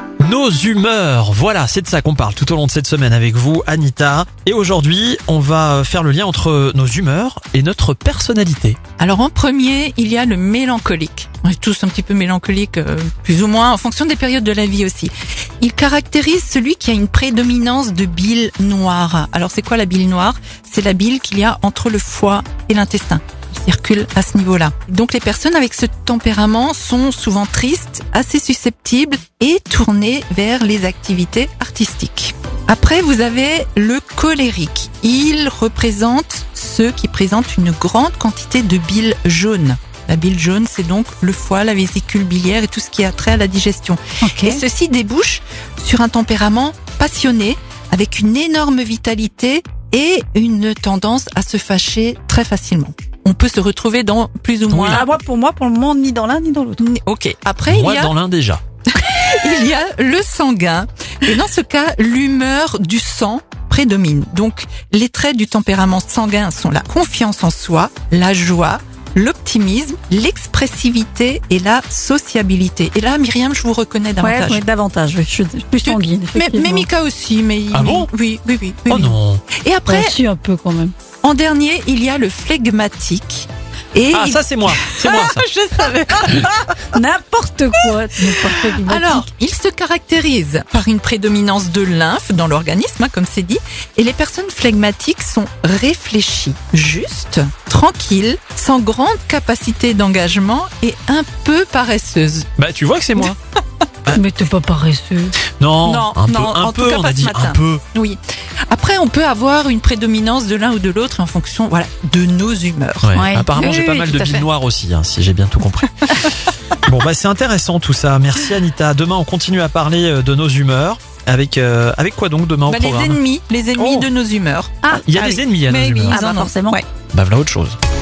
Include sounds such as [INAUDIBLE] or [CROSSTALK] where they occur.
Nos humeurs, voilà, c'est de ça qu'on parle tout au long de cette semaine avec vous, Anita. Et aujourd'hui, on va euh, faire le lien entre nos humeurs et notre personnalité. Alors en premier, il y a le mélancolique. On est tous un petit peu mélancoliques, euh, plus ou moins, en fonction des périodes de la vie aussi. Il caractérise celui qui a une prédominance de bile noire. Alors c'est quoi la bile noire C'est la bile qu'il y a entre le foie et l'intestin circule à ce niveau-là. Donc les personnes avec ce tempérament sont souvent tristes, assez susceptibles et tournées vers les activités artistiques. Après, vous avez le colérique. Il représente ceux qui présentent une grande quantité de bile jaune. La bile jaune, c'est donc le foie, la vésicule biliaire et tout ce qui a trait à la digestion. Ok. Et ceci débouche sur un tempérament passionné, avec une énorme vitalité et une tendance à se fâcher très facilement. On peut se retrouver dans plus ou moins. Ah, moi, pour moi, pour le moment, ni dans l'un ni dans l'autre. Ok. Après, il Moi, y, a, dans l'un déjà. il y a le sanguin. Et dans ce cas, l'humeur du sang prédomine. Donc, les traits du tempérament sanguin sont la confiance en soi, la joie, l'optimisme, l'expressivité et la sociabilité. Et là, Myriam, je vous reconnais Ouais, davantage. ouais, davantage. oui. Je suis plus sanguine. mais, mais effectivement. Mika aussi, mais Ah bon oui, oui, oui, oui, Oh oui. non. Et Ouais, après, je suis un peu quand même. En dernier, il y a le phlegmatique. Et Ah, il- [LAUGHS] ça, c'est moi. C'est moi, ça. je savais. N'importe quoi. tu me parfais du Alors, il se caractérise par une prédominance de lymphe dans l'organisme, hein, comme c'est dit, et les personnes phlegmatiques sont réfléchies, justes, tranquilles, sans grande capacité d'engagement et un peu paresseuses. Bah, tu vois que c'est moi. bâtiment. mais t'es pas paresseux. Non, Non, un peu, non, un en tout peu, cas on pas a ce dit matin. un peu. Oui. Après, on peut avoir une prédominance de l'un ou de l'autre en fonction, voilà, de nos humeurs. Ouais. Ouais. Apparemment, Oui, j'ai oui, pas oui, mal tout de à billes fait. noires aussi, hein, si j'ai bien tout [LAUGHS] compris. bon, bah, c'est intéressant tout ça. Merci, Anita. Demain, on continue à parler euh, de nos humeurs. Avec, euh, avec quoi donc demain au Bah, les programme ennemis, les ennemis Oh. de nos humeurs. Ah, Il y a Ah des oui. ennemis à nos Mais oui, humeurs. Ah, ils en bah, ont. forcément. Ouais. Bah, voilà autre chose.